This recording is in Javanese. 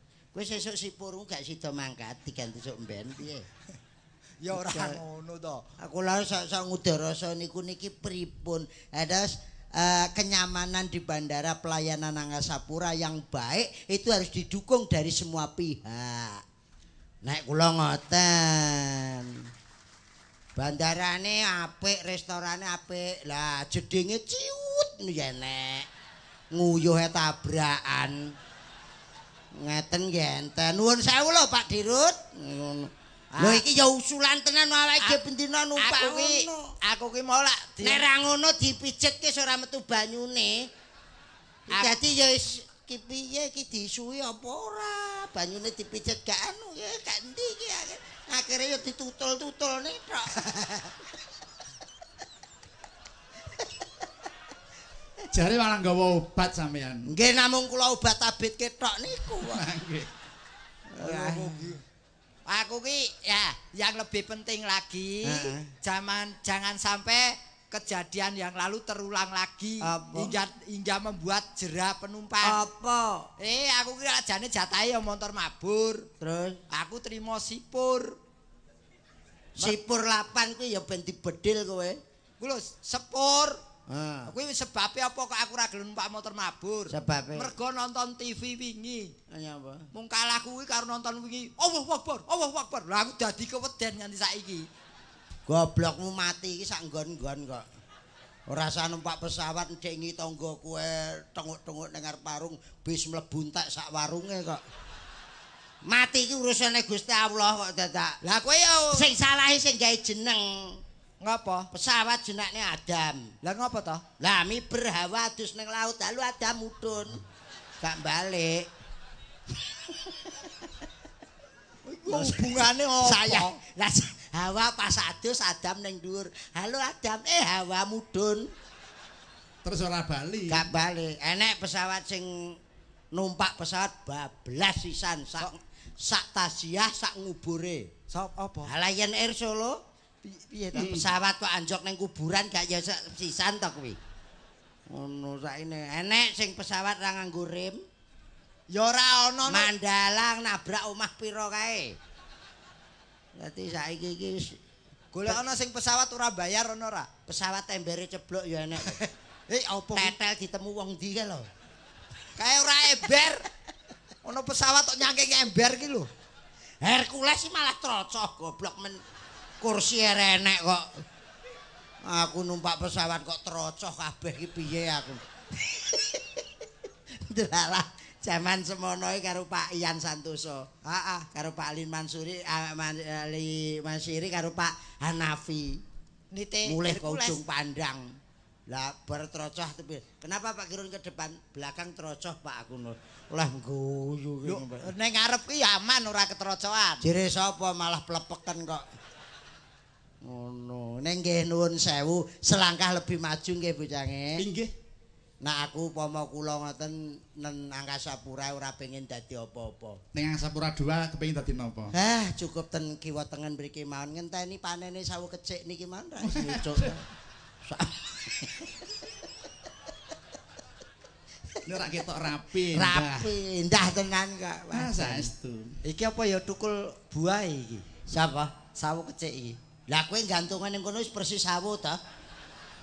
Kowe sesuk sipurmu gak sida mangkat diganti sok mben piye? Ya ora ngono to. Aku lha sak sak ngudarasa niku niki pripun. Ada eh, kenyamanan di bandara pelayanan Angkasa yang baik itu harus didukung dari semua pihak. Nek kula ngoten. Bandarane apik, restorane apik. Lah jedenge ciut ya nek. Nguyuhe tabrakan. Ngeten nggih enten. Nuwun sewu lho Pak Dirut. Ngono. Lho iki ya usulan tenan awake dhewe bendina numpak Aku ki ngono. aku ki mau lak di- Nek ra ngono dipijet ki ora metu banyune. Dadi ya wis ki piye ki disuwi apa ora? Banyune dipijet gak anu ya gak endi ki akhire ya ditutul-tutul nih tok. Jare malah nggawa obat sampean. Nggih namung kula obat tabit ketok niku. Nggih. Aku ki ya yang lebih penting lagi zaman jangan sampai kejadian yang lalu terulang lagi Apa? hingga hingga membuat jerah penumpang. Apa? Eh aku ki jane jatahe ya motor mabur. Terus Aku terima sipur. sipur 8 kuwi ya ben dibedil kowe. Ku lho sepur. Heeh. Kuwi sebabnya apa kok aku ra gelem numpak motor mabur? Sebabe Mergo nonton TV wingi. apa? Mung kalah kuwi karo nonton wingi. Allahu Akbar, Allahu Akbar. Lah aku dadi keweden nganti saiki. Goblokmu mati iki sak nggon-nggon kok. Ora usah numpak pesawat ndengi tangga kowe tenguk-tenguk ning arep warung bis mlebu entek sak warunge kok. Mati iki urusane Gusti Allah kok dadak. Lah kowe ya Sing salahe sing gawe jeneng ngapa? pesawat jenenge Adam. Lah ngapa to? Lah mi berhawa adus ning laut lalu Adam mudhun. Gak balik. Hubungane apa? Saya lah Hawa pas adus Adam ning dhuwur. Halo Adam, eh Hawa mudhun. Terus ora bali. Gak balik. Enek pesawat sing numpak pesawat bablas sisan sak sak taziah sak ngubure. Sop apa? Lion Air Solo Piye Lah, pesawat kok anjok ning kuburan gak ya sisan to kuwi. Ngono saine. Enek sing pesawat ra nganggo rem. Ya ora ono. no. Mandalang nabrak omah pira kae. Dadi saiki iki wis Golek ana sing pesawat ora bayar ono ora? pesawat embere ceblok ya enek. Eh kuwi? Tetel ditemu wong ndi kae lho. Kae ora ember. Ono pesawat kok nyangking ember ki lho. Hercules sih malah trocoh goblok men kursi enek kok. Aku numpak pesawat kok trocoh kabeh ki piye aku. Delalah zaman semono iki karo Pak Ian Santoso. Heeh, karo Pak Alin Mansuri, Man- Ali Mansiri karo Pak Hanafi. Nite Mulih ujung pandang. Lah bar trocoh tepi. Kenapa Pak Kirun ke depan, belakang trocoh Pak aku. Lah guyu ki. ning ngarep ki aman ora ketrocoan. Jere sapa malah plepeken kok. Ngono. Ning nggih nuwun sewu, selangkah lebih maju nggih bocange. Inggih. Nah aku upama kula ngoten nen angkasa pura ora pengen dadi apa-apa. Ning Angsapura 2 kepengin dadi napa? Ah, cukup ten kiwa tengen mriki mawon ngenteni panene sawu kecik niki mawon ra cuk. Ini ora ketok rapi. Rapi, indah tenan kok. Ah, saestu. Iki apa ya tukul buah iki? Siapa? Sawu kecik iki. Lah kowe gantungan ning kono wis persis sawu ta?